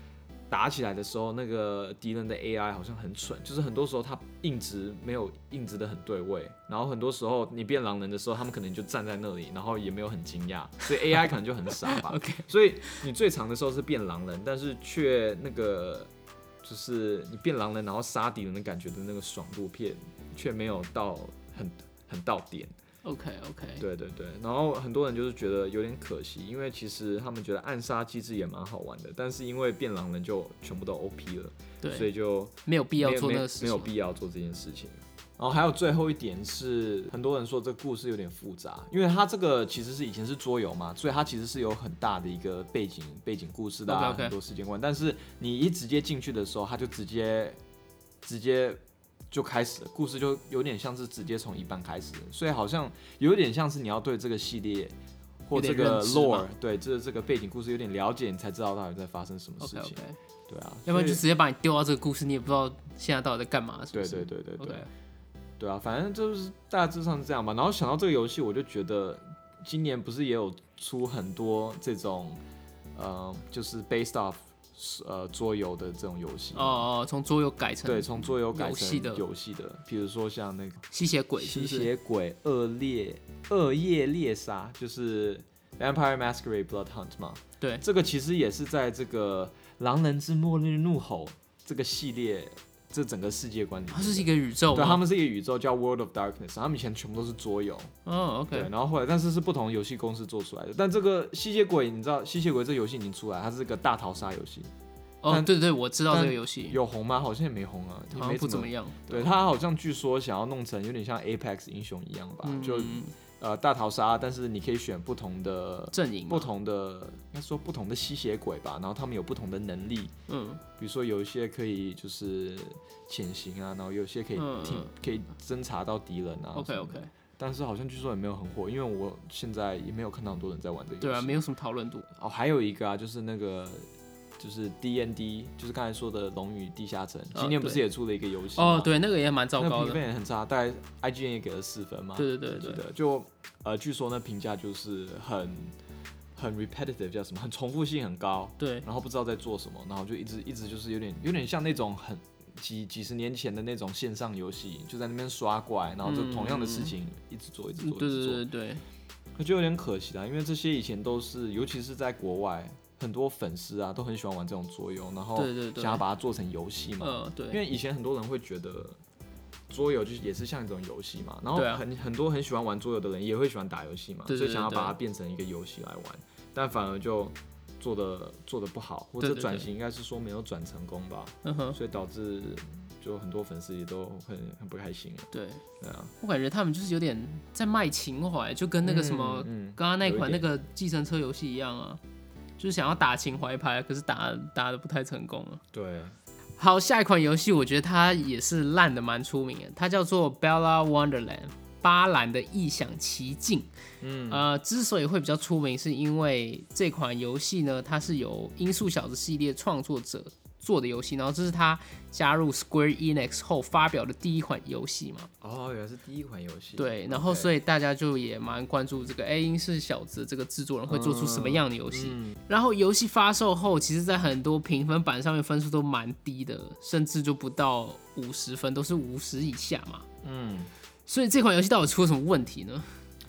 打起来的时候，那个敌人的 AI 好像很蠢，就是很多时候他硬直没有硬直的很对位，然后很多时候你变狼人的时候，他们可能就站在那里，然后也没有很惊讶，所以 AI 可能就很傻吧。 OK，所以你最长的时候是变狼人，但是却那个就是你变狼人然后杀敌人的感觉的那个爽度片，却没有到很很到点。 OK OK，对对对，然后很多人就是觉得有点可惜，因为其实他们觉得暗杀机制也蛮好玩的，但是因为变狼人就全部都 OP 了，所对，以就没有必没要有做没那有个事没有情。必要做这件事情。然后还有最后一点是，很多人说这个故事有点复杂，因为它这个其实是以前是桌游嘛，所以它其实是有很大的一个背景背景故事的、啊 OK，OK 很多世界观。但是你一直接进去的时候，它就直接直接就开始了，故事就有点像是直接从一半开始，所以好像有点像是你要对这个系列或有这点个认知 lore 嘛对这这个背景故事有点了解，你才知道到底在发生什么事 OK 情。 OK，对啊，要不然就所以直接把你丢到这个故事，你也不知道现在到底在干嘛，是不对是？对对对对。 OK，对啊，反正就是大致上是这样吧。然后想到这个游戏，我就觉得今年不是也有出很多这种，呃，就是 based off 呃桌游的这种游戏哦。哦，从桌游改成对，从桌游改游戏的成游戏的，比如说像那个吸血鬼，是吸不是？血鬼恶劣恶夜猎杀，就是 Vampire Masquerade Blood Hunt 嘛。对这个其实也是在这个狼人之末日怒吼这个系列这整个世界观里面它的，啊是一个宇宙对，他吗？们是一个宇宙叫 World of Darkness，他们以前全部都是桌游，哦对， ，OK，然后后来但是是不同游戏公司做出来的。但这个吸血鬼，你知道吸血鬼这游戏已经出来，它是个大逃杀游戏，哦，但对对，我知道这个但游戏，有红吗？好像也没红啊，也嗯好像没不怎么么。样。对他好像据说想要弄成有点像 Apex 英雄一样吧，就嗯呃大逃杀，但是你可以选不同的阵营嘛啊不，同的，应该说不同的吸血鬼吧，然后他们有不同的能力，嗯，比如说有一些可以就是潜行啊，然后有一些可以嗯听、嗯可以侦查到敌人啊什么的。 OK OK，但是好像据说也没有很火，因为我现在也没有看到很多人在玩这个游戏。对啊，没有什么讨论度。哦，还有一个啊，就是那个就是 D N D，就是刚才说的《龙与地下城》，呃今年不是也出了一个游戏哦吗，，对，那个也蛮糟那糕评的。分也很差，大概 I G N 也给了四分嘛。对对对记对，得就呃，据说那评价就是很很 repetitive，叫什么？很重复性很高，对然后不知道在做什么，然后就一直一直就是有点有点像那种很几几十年前的那种线上游戏，就在那边刷怪，然后就同样的事情一直做一直嗯做对一直对对做，对，我觉得有点可惜啦，因为这些以前都是，尤其是在国外，很多粉丝啊都很喜欢玩这种桌游，然后嗯对对对想要哦把它做成游戏嘛，呃，对，因为以前很多人会觉得桌游就是也是像一种游戏嘛，然后对啊很、很多很喜欢玩桌游的人也会喜欢打游戏嘛，对对所以想要对把它变成一个游戏来玩，但反而就做的做的不好，或对者对转对型应该是说没有转成功吧，嗯哼，所以导致就很多粉丝也都很很不开心啊，对对啊，我感觉他们就是有点在卖情怀，就跟那个什么嗯，嗯刚刚那有一款那点个计程车游戏一样啊，就是想要打情怀牌，可是打打的不太成功啊。嗯对，好，下一款游戏我觉得它也是烂的蛮出名的，它叫做 Bella Wonderland。巴兰的异想奇境，嗯呃，之所以会比较出名，是因为这款游戏呢，它是由《音速小子》系列创作者做的游戏，然后这是他加入 Square Enix 后发表的第一款游戏嘛。哦，原来是第一款游戏，对，然后所以以大家就也蛮关注这个《哎英式小子》这个制作人会做出什嗯么样的游戏。然后游戏发售后，其实在很多评分板上面分数都蛮低的，甚至就不到五十分，都是五十以下嘛。嗯。所以这款游戏到底出了什么问题呢？